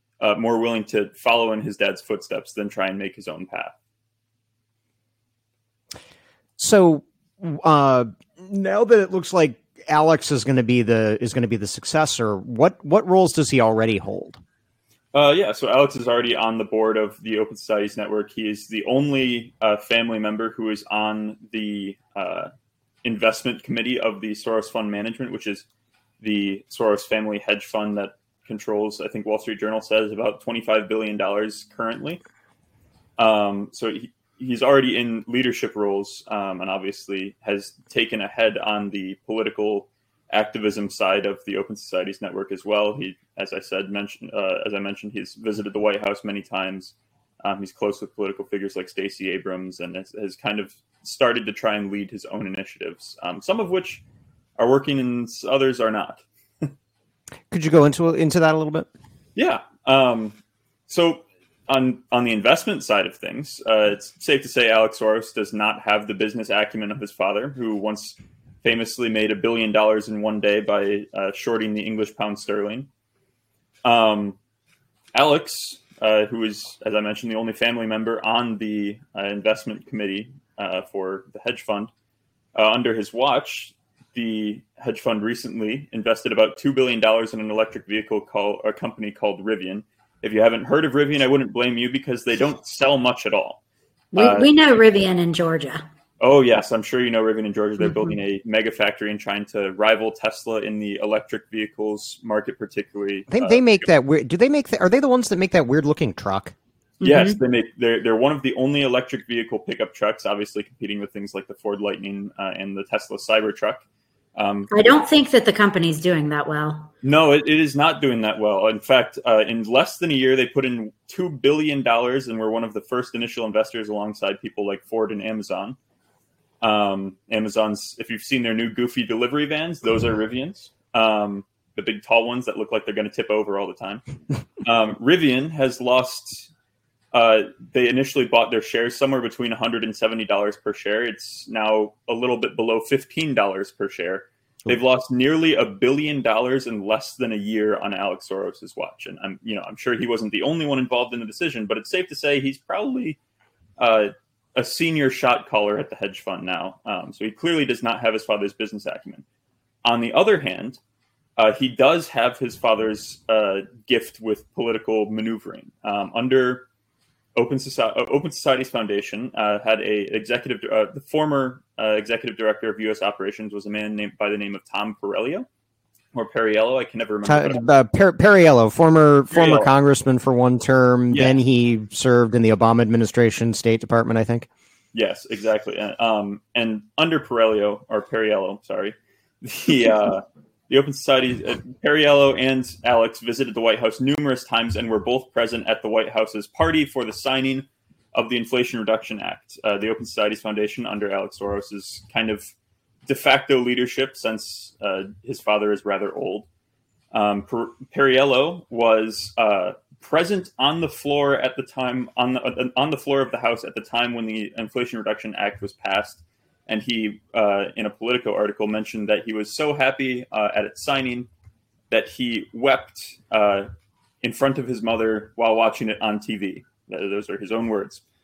uh, more willing to follow in his dad's footsteps than try and make his own path. So uh, now that it looks like Alex is going to be the is going to be the successor, what what roles does he already hold? Uh, yeah, so Alex is already on the board of the Open Societies Network. He is the only uh, family member who is on the uh, investment committee of the Soros Fund Management, which is the Soros family hedge fund that controls, I think Wall Street Journal says, about $25 billion currently. Um, so he, he's already in leadership roles um, and obviously has taken a head on the political activism side of the Open Societies Network as well. He, as I said, mentioned uh, as I mentioned, he's visited the White House many times. Um, he's close with political figures like Stacey Abrams, and has, has kind of started to try and lead his own initiatives. Um, some of which are working, and others are not. Could you go into into that a little bit? Yeah. Um, so on on the investment side of things, uh, it's safe to say Alex Soros does not have the business acumen of his father, who once famously made a billion dollars in one day by uh, shorting the English pound sterling. Um, Alex, uh, who is, as I mentioned, the only family member on the uh, investment committee uh, for the hedge fund, uh, under his watch, the hedge fund recently invested about two billion dollars in an electric vehicle called a company called Rivian. If you haven't heard of Rivian, I wouldn't blame you because they don't sell much at all. We, Uh, we know Rivian in Georgia. Oh yes, I'm sure you know Rivian in Georgia. They're mm-hmm. building a mega factory and trying to rival Tesla in the electric vehicles market, particularly. They, uh, they make that weird. Do they make? The, are they the ones that make that weird looking truck? Yes, mm-hmm. they make. They're they're one of the only electric vehicle pickup trucks, obviously competing with things like the Ford Lightning uh, and the Tesla Cybertruck. Um, I don't think that the company's doing that well. No, it, it is not doing that well. In fact, uh, in less than a year, they put in two billion dollars and were one of the first initial investors alongside people like Ford and Amazon. Um, Amazon's, if you've seen their new goofy delivery vans, those are Rivians. Um, the big tall ones that look like they're going to tip over all the time. Um, Rivian has lost. Uh, they initially bought their shares somewhere between $170 per share. It's now a little bit below $15 per share. They've lost nearly a billion dollars in less than a year on Alex Soros's watch, and I'm, you know, I'm sure he wasn't the only one involved in the decision, but it's safe to say he's probably uh, a senior shot caller at the hedge fund now. Um, so he clearly does not have his father's business acumen. On the other hand, uh, he does have his father's uh, gift with political maneuvering. Um, under Open, Society, uh, Open Societies Foundation, uh, had a executive, uh, the former uh, executive director of U.S. operations was a man named by the name of Tom Perello or Perriello. I can never remember. Uh, per- Perriello, former former congressman for one term. Yeah. Then he served in the Obama administration, State Department, I think. Yes, exactly. Um, and under Perriello or Perriello, sorry, the uh, the Open Society, uh, Perriello and Alex visited the White House numerous times and were both present at the White House's party for the signing of the Inflation Reduction Act. Uh, the Open Societies Foundation, under Alex Soros, is kind of de facto leadership since uh, his father is rather old. Um, per- Perriello was uh, present on the floor at the time on the on the floor of the House at the time when the Inflation Reduction Act was passed, and he, uh, in a Politico article, mentioned that he was so happy uh, at its signing that he wept uh, in front of his mother while watching it on TV. Those are his own words.